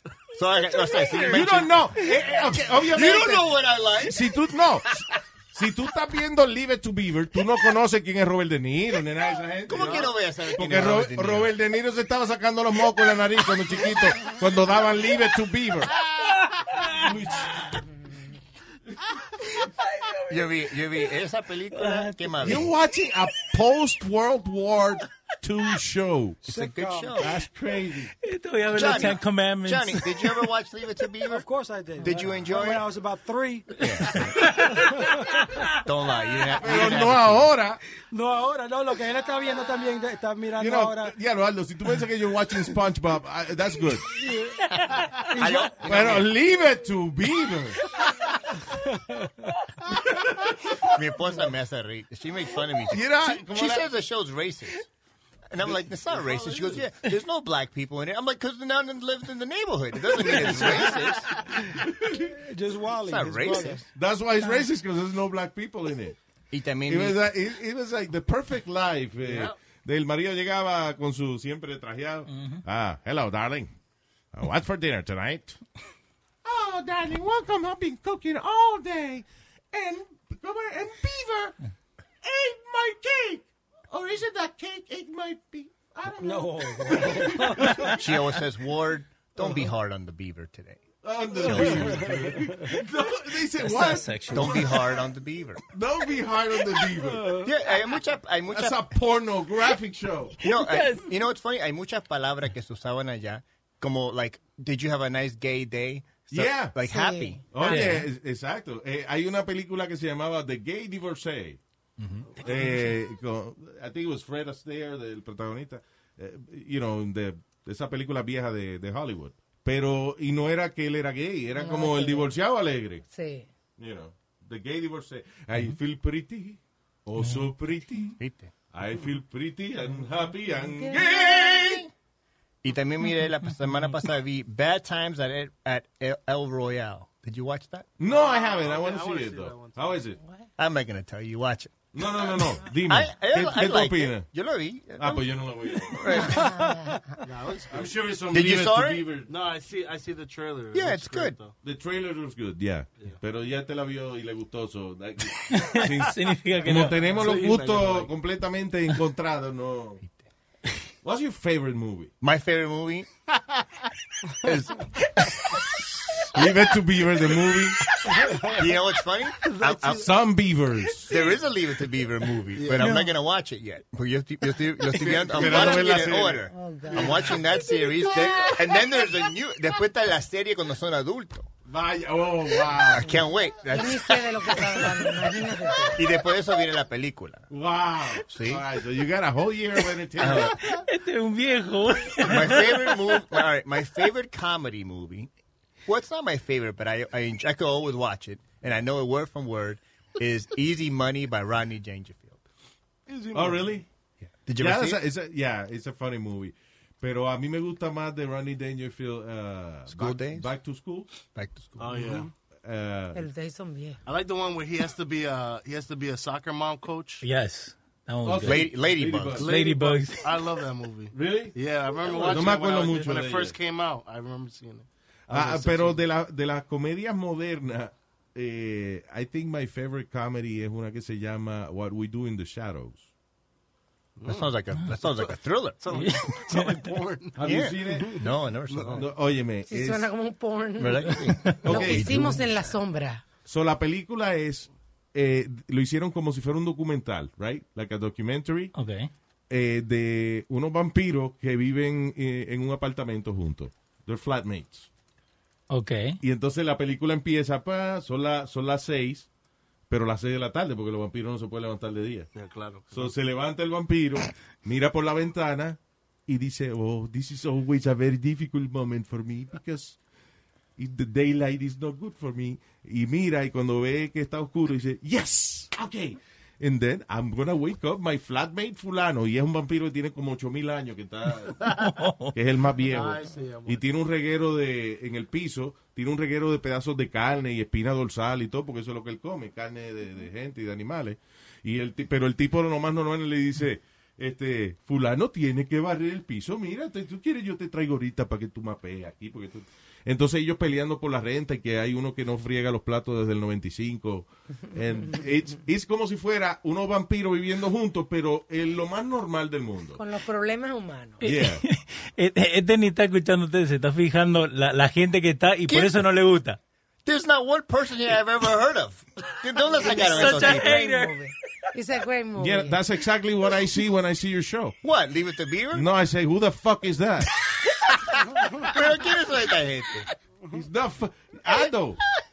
So, I- o sea, si You don't know, eh, eh, ok, obviamente. You don't know what I like. Si tú no, si tú estás viendo Leave It to Beaver, tú no conoces quién es Robert De Niro ni nada de esa gente. ¿Cómo que no voy a saber quién Porque es Ro- Robert De Robert, Niro? De Niro se estaba sacando los mocos de la nariz cuando chiquito, cuando daban Leave It to Beaver. Yo vi, yo vi esa Ah, película. ¿Qué más? vi? You're watching a post World War II show. It's a good show. That's crazy. Esto voy a ver los Johnny, Ten Commandments. Johnny, did you ever watch Leave It to Beaver? Of course I did. Did you enjoy When it? I was about three. Don't lie. You didn't have, you Pero didn't no have ahora. No, ahora, no, lo que él está viendo también, está mirando You know, ahora. ya Aldo, si tú piensas que you're watching SpongeBob, I- that's good. to- I don't- Pero Leave It to Beaver. Mi esposa me hace reír. She makes fun of me. She, You know, she- come she on, says the show's racist. And I'm like, it's not racist. She goes, yeah, there's no black people in it. I'm like, because none of them lived in the neighborhood. It doesn't mean it's racist. Just It's Wally. not his brother. racist. That's why it's racist because there's no black people in it. Y también It was like, it, it was like the perfect life. eh, Del marido llegaba con su siempre trajeado. Ah, hello, darling. Uh, What for dinner tonight? Oh, darling, welcome. I've been cooking all day. And and Beaver ate my cake. Or is it that cake ate my beaver? I don't No. she always says, Ward, don't be Uh-huh. hard on the beaver today. they said, Not what? sexual. Don't be hard on the beaver. Don't be hard on the beaver. Yeah, hay mucha, hay mucha That's a pornographic show. You know, I- you know what's funny? Hay muchas palabras que se usaban allá, como like, did you have a nice gay day? Yeah. Like Sí. happy. Oye, es- exacto. Eh, hay una película que se llamaba The Gay Divorcee. Eh, con- I think it was Fred Astaire, del protagonista. eh, you know, de, de esa película vieja de, de Hollywood. Pero, y no era que él era gay, era como el divorciado alegre. Sí. You know, The Gay Divorcee. I feel pretty, oh so pretty. ¿Viste? I feel pretty and happy and gay. Y también miré la semana pasada vi Bad Times at El, at El, El Royale. Did you watch that? No, I haven't. I want to I see wanna it, see that though. one too. How is it? I'm not gonna tell you. Watch it. No, no, no, no. Dime. I, I, ¿Qué, I qué tú liked it. opinas? Yo lo vi. Ah, pues yo no la voy a ver. No, it's good. I'm sure it's on Did you Leave saw to it? Beaver. No, I see. I see the trailer. It Yeah, looks it's great, good. though. The trailer looks good, yeah. Pero ya te la vio y le gustó. So, like, Significa que como no. tenemos So los you might not gustos like completamente encontrados, no. What's your favorite movie? My favorite movie is. Leave it to Beaver, the movie. You know what's funny? I'm- I'm- Uh, Some Beavers. There is a Leave It to Beaver movie, but I'm not gonna watch it yet. Pues yo estoy- yo estoy- lo estoy viendo- I'm Pero no watching ve la it in serie. order. Oh, God. I'm watching that series, then, and then there's a new. Después está la serie cuando son adultos. Vaya, oh, I wow. can't wait. Yo ni That's- sé de lo que está hablando, imagínate. tú. y después de eso viene la película. Wow. See? All right, so you got a whole year of entertainment. Este es un viejo. My favorite movie. All right, my favorite comedy movie. Well, it's not my favorite, but I I, en- I could always watch it, and I know it word from word. Is Easy Money by Rodney Dangerfield. Oh, really? Did you Yeah, ever it's see a, it? it's a- yeah, it's a funny movie. Pero a mí me gusta más de Ronnie Dangerfield. Uh, School back, Days? Back to School. Back to school. Oh yeah. Uh, Pero ustedes son viejos. I like the one where he has to be a he has to be a soccer mom coach. Yes. That one was Okay. good. Lady, Ladybugs. Ladybugs. Ladybugs. I love that movie. really? Yeah, I remember No watching me it when, I, acuerdo was- mucho when de it first ella. came out. I remember seeing it. Ah, Algo pero así. de, la, de las comedias modernas, eh, I think my favorite comedy es una que se llama What We Do in the Shadows. That sounds like a that sounds like a thriller. Sounds like, sounds like porn. Have you Yeah. seen it? No, I never saw that. No, óyeme, Sí, es- suena como un porn. Oh. ¿Verdad que sí? Lo Ok. que hicimos en la sombra. so la película es, eh, lo hicieron como si fuera un documental, right? Like a documentary Okay. eh, de unos vampiros que viven eh, en un apartamento juntos. They're flatmates. Okay. Y entonces la película empieza, pa, son, la- son las seis, pero a las 6 de la tarde, porque los vampiros no se pueden levantar de día. Yeah, claro. So, se levanta el vampiro, mira por la ventana y dice, oh, this is always a very difficult moment for me because if the daylight is not good for me. Y mira y cuando ve que está oscuro dice, yes, okay. And then I'm gonna wake up my flatmate fulano. Y es un vampiro que tiene como 8000 años, que está que es el más viejo. Ay, sí, amor. y tiene un reguero de, en el piso, tiene un reguero de pedazos de carne y espina dorsal y todo, porque eso es lo que él come, carne de, de gente y de animales. Y el, ti- pero el tipo nomás normal le dice, este, fulano tiene que barrer el piso, mira, te- tú quieres, yo te traigo ahorita para que tú mapees aquí. porque tú-". Entonces ellos peleando por la renta y que hay uno que no friega los platos desde el 95. And it's- Es como si fuera unos vampiros viviendo juntos, pero en lo más normal del mundo. Con los problemas humanos. Yeah. Este este ni está escuchando a ustedes, se está fijando la, la gente que está y por eso no le gusta. There's not one person here I've ever heard of. ¿De dónde sacaron Such esos a tipos? Great hater. movie. It's a great movie. Yeah, that's exactly what I see when I see your show. What, leave it to Beaver? No, I say, who the fuck is that? ¿Pero quiénes son esta gente? He's not fu- Ado.